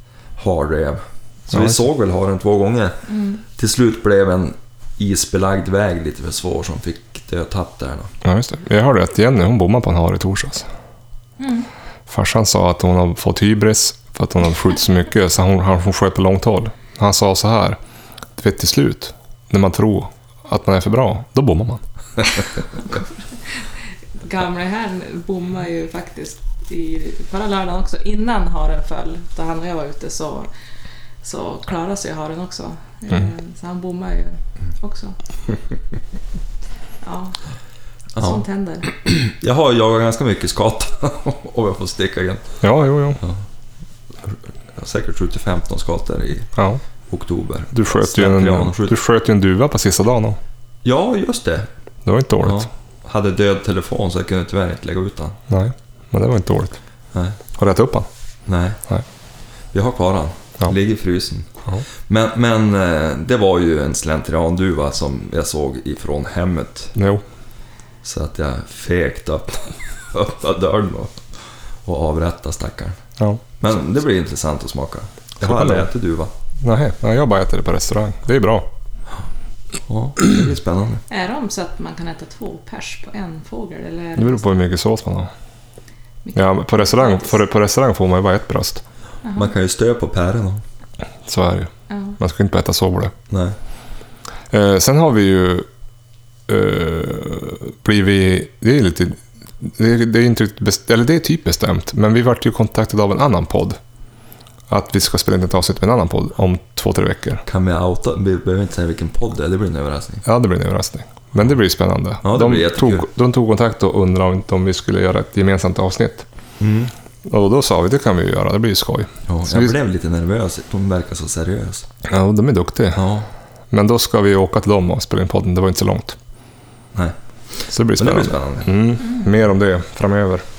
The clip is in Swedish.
harrev. Så Ja, vi just det. såg väl haren två gånger. Mm. Till slut blev en isbelagd väg lite för svår som fick dödtapp där. Då. Ja, just det. Jag hörde att Jenny hon bommade på en hare i torsdags. Mm. Farsan sa att hon har fått hybris för att hon har skjutit så mycket, så hon, han- hon sköt på långt håll. Han sa så här, du vet till slut, när man tror att man är för bra, då bommar man. Gamla herrn bommade ju faktiskt i förra lördagen också. Innan haren föll, då han och jag var ute, så, så klarade sig haren också. Mm. Eh, Så han bommade ju också. Ja, Ja. sånt händer. Jag har jagat ganska mycket skata om jag får sticka igen. Ja, jo, jo. Jag har säkert skjutit 15 skator i Ja. oktober. Du, sköt ju en, Slentrian skjut. du sköt ju en duva på sista dagen. då. Ja, just det. Det var inte Ja. dåligt. Hade död telefon så jag kunde tyvärr inte lägga ut den. Nej, men det var inte dåligt. Nej. Har du ätit upp han? Nej. Nej. Vi har kvar den. Ja. Ligger i frysen. Ja. Men, men eh, det var ju en slentrianduva som jag såg ifrån hemmet. Jo. Så att jag fegt öppnade, öppnade dörren och, och avrättade stackaren. Ja. Men det blir intressant att smaka. Jag har Spännande. aldrig ätit duva. Nej, nej, jag bara äter det på restaurang. Det är bra. Ja, det blir spännande. Är de så att man kan äta två pers på en fågel? Eller är Det beror på hur mycket sås man har. Mycket Ja, men på, restaurang, för, på restaurang får man ju bara ett bröst. Man kan ju stö på päron. och- Så är det ju. Ja. Man ska ju inte äta soble. Nej. Eh, sen har vi ju eh, blivit... Det är lite... Det, det, är inte riktigt best, eller det är typ bestämt, men vi vart ju kontaktade av en annan podd. Att vi ska spela in ett avsnitt med en annan podd om två, tre veckor. Kan vi outa? Vi behöver inte säga vilken podd det är, det blir en överraskning. Ja, det blir en överraskning. Men det blir spännande. Ja, det de, blir jättekul. tog, de tog kontakt och undrade om, inte om vi skulle göra ett gemensamt avsnitt. Och då sa vi, det kan vi ju göra, det blir ju skoj. Mm. Ja, Så jag vi- blev lite nervös, de verkar så seriösa. Ja, och de är duktiga. Ja, Men då ska vi åka till dem och spela in podden, det var inte så långt. nej. Så det blir Men det spännande. blir spännande. Mm, mer om det framöver.